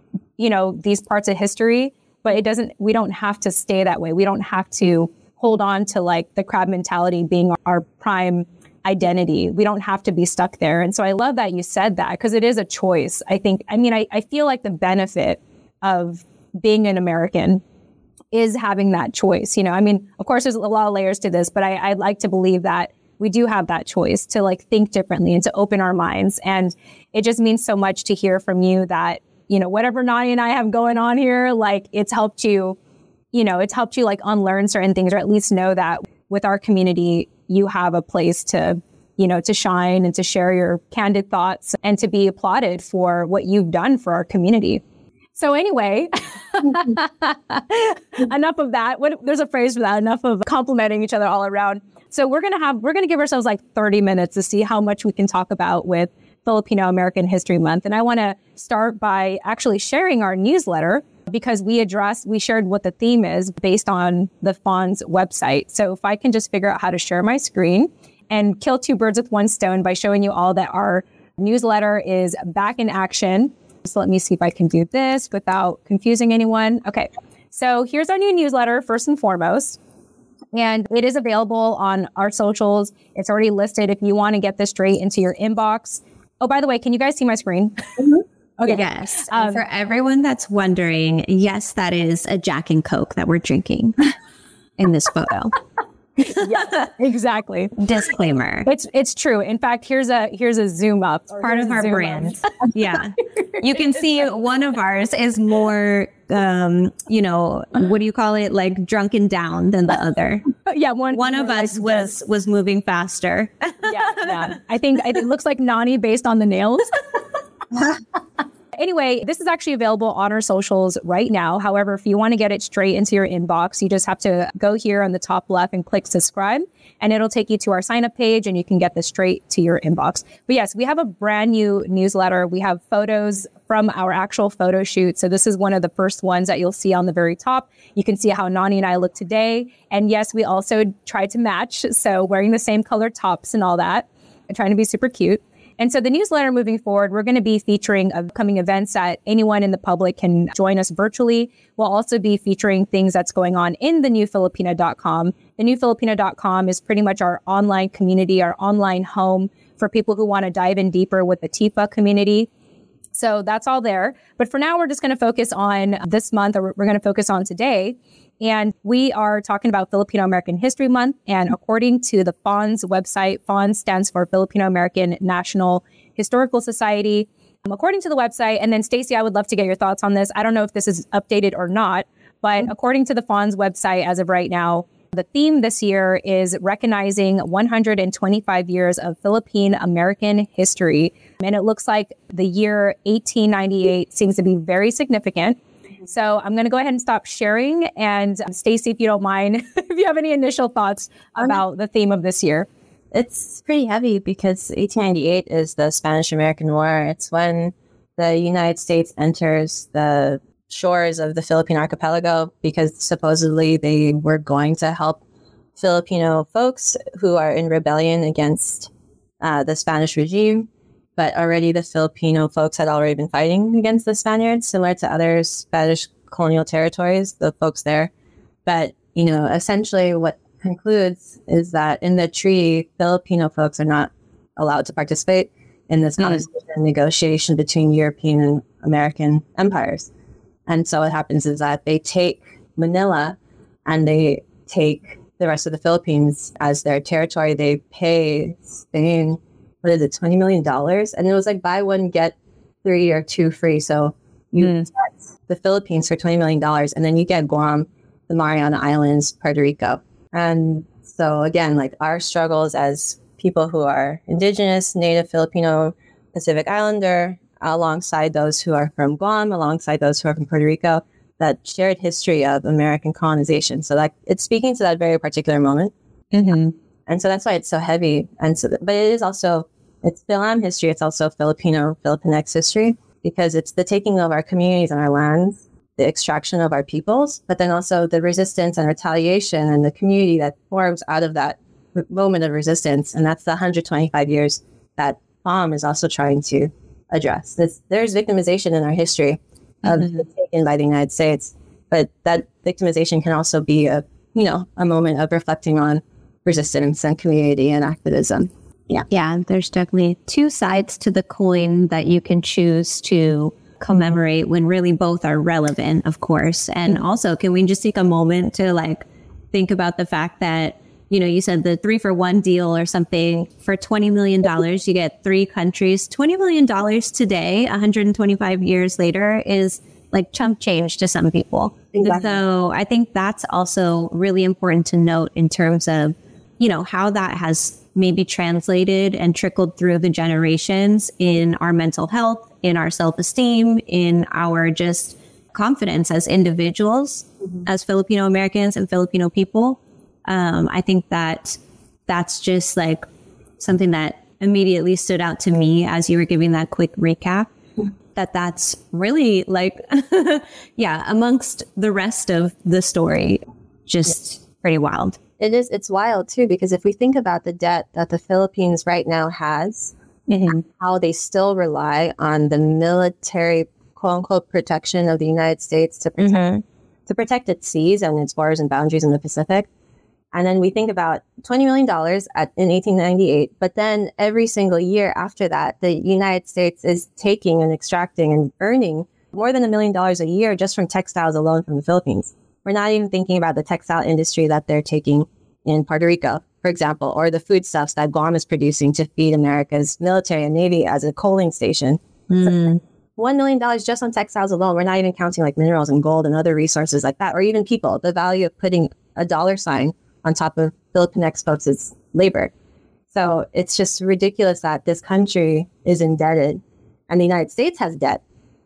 you know, these parts of history, but it doesn't, we don't have to stay that way. We don't have to hold on to like the crab mentality being our prime identity. We don't have to be stuck there. And so I love that you said that because it is a choice. I think, I mean, I, I feel like the benefit of being an American is having that choice. You know, I mean, of course, there's a lot of layers to this, but I, I'd like to believe that we do have that choice to like think differently and to open our minds. And it just means so much to hear from you that, you know, whatever Nani and I have going on here, like it's helped you, you know, it's helped you like unlearn certain things or at least know that with our community, you have a place to, you know, to shine and to share your candid thoughts and to be applauded for what you've done for our community. So anyway, enough of that. What, there's a phrase for that. Enough of complimenting each other all around. So we're gonna have we're gonna give ourselves like 30 minutes to see how much we can talk about with Filipino American History Month. And I want to start by actually sharing our newsletter because we addressed, we shared what the theme is based on the FANHS website. So if I can just figure out how to share my screen and kill two birds with one stone by showing you all that our newsletter is back in action. So let me see if I can do this without confusing anyone. Okay. So here's our new newsletter, first and foremost. And it is available on our socials. It's already listed if you want to get this straight into your inbox. Oh, by the way, can you guys see my screen? Mm-hmm. Okay. Yes. Um, for everyone that's wondering, yes, that is a Jack and Coke that we're drinking in this photo. yeah, exactly. Disclaimer. It's it's true. In fact, here's a here's a zoom up. Part of our brand. yeah. You can see one of ours is more um, you know, what do you call it? Like drunken down than the other. yeah, one one of us like was was moving faster. yeah, yeah. I think it looks like Nani based on the nails. Anyway, this is actually available on our socials right now. However, if you want to get it straight into your inbox, you just have to go here on the top left and click subscribe, and it'll take you to our sign up page and you can get this straight to your inbox. But yes, we have a brand new newsletter. We have photos from our actual photo shoot. So this is one of the first ones that you'll see on the very top. You can see how Nani and I look today. And yes, we also tried to match. So wearing the same color tops and all that trying to be super cute. And so the newsletter moving forward, we're going to be featuring upcoming events that anyone in the public can join us virtually. We'll also be featuring things that's going on in the newfilipina.com. The newfilipina.com is pretty much our online community, our online home for people who want to dive in deeper with the TIFA community. So that's all there. But for now, we're just going to focus on this month, or we're going to focus on today. And we are talking about Filipino American History Month. And according to the FANHS website, FANHS stands for Filipino American National Historical Society. Um, according to the website, and then Stacey, I would love to get your thoughts on this. I don't know if this is updated or not, but mm-hmm. according to the FANHS website, as of right now, the theme this year is recognizing 125 years of Philippine American history. And it looks like the year 1898 seems to be very significant. So I'm going to go ahead and stop sharing. And um, Stacey, if you don't mind, if you have any initial thoughts about the theme of this year. It's pretty heavy because 1898 is the Spanish American War. It's when the United States enters the shores of the Philippine archipelago because supposedly they were going to help Filipino folks who are in rebellion against uh, the Spanish regime but already the Filipino folks had already been fighting against the Spaniards, similar to other Spanish colonial territories, the folks there. But, you know, essentially what concludes is that in the treaty, Filipino folks are not allowed to participate in this mm. negotiation between European and American empires. And so what happens is that they take Manila and they take the rest of the Philippines as their territory. They pay Spain what is it, $20 million? And it was like buy one, get three or two free. So you mm. get the Philippines for $20 million and then you get Guam, the Mariana Islands, Puerto Rico. And so again, like our struggles as people who are indigenous, native Filipino, Pacific Islander, alongside those who are from Guam, alongside those who are from Puerto Rico, that shared history of American colonization. So like it's speaking to that very particular moment. Mm-hmm. And so that's why it's so heavy. And so, but it is also it's Philam history. It's also Filipino, Filipinx history because it's the taking of our communities and our lands, the extraction of our peoples, but then also the resistance and retaliation and the community that forms out of that moment of resistance. And that's the 125 years that FAHM is also trying to address. There's, there's victimization in our history of mm-hmm. taken by the United States, but that victimization can also be a, you know, a moment of reflecting on resistance and community and activism. Yeah. Yeah. There's definitely two sides to the coin that you can choose to commemorate when really both are relevant, of course. And mm-hmm. also, can we just take a moment to like think about the fact that, you know, you said the three for one deal or something for $20 million, you get three countries. $20 million today, 125 years later, is like chump change to some people. Exactly. So I think that's also really important to note in terms of, you know, how that has maybe translated and trickled through the generations in our mental health, in our self esteem, in our just confidence as individuals, as Filipino Americans and Filipino people. Um, I think that that's just like something that immediately stood out to me as you were giving that quick recap. That that's really like, yeah, amongst the rest of the story, just pretty wild. It is. It's wild too because if we think about the debt that the Philippines right now has, mm-hmm. how they still rely on the military quote unquote protection of the United States to protect mm-hmm. to protect its seas and its borders and boundaries in the Pacific. And then we think about $20 million at, in 1898. But then every single year after that, the United States is taking and extracting and earning more than a million dollars a year just from textiles alone from the Philippines. We're not even thinking about the textile industry that they're taking in Puerto Rico, for example, or the foodstuffs that Guam is producing to feed America's military and navy as a coaling station. Mm. One million dollars just on textiles alone. We're not even counting like minerals and gold and other resources like that, or even people. The value of putting a dollar sign on top of Filipinx folks' labor. So it's just ridiculous that this country is indebted and the United States has debt,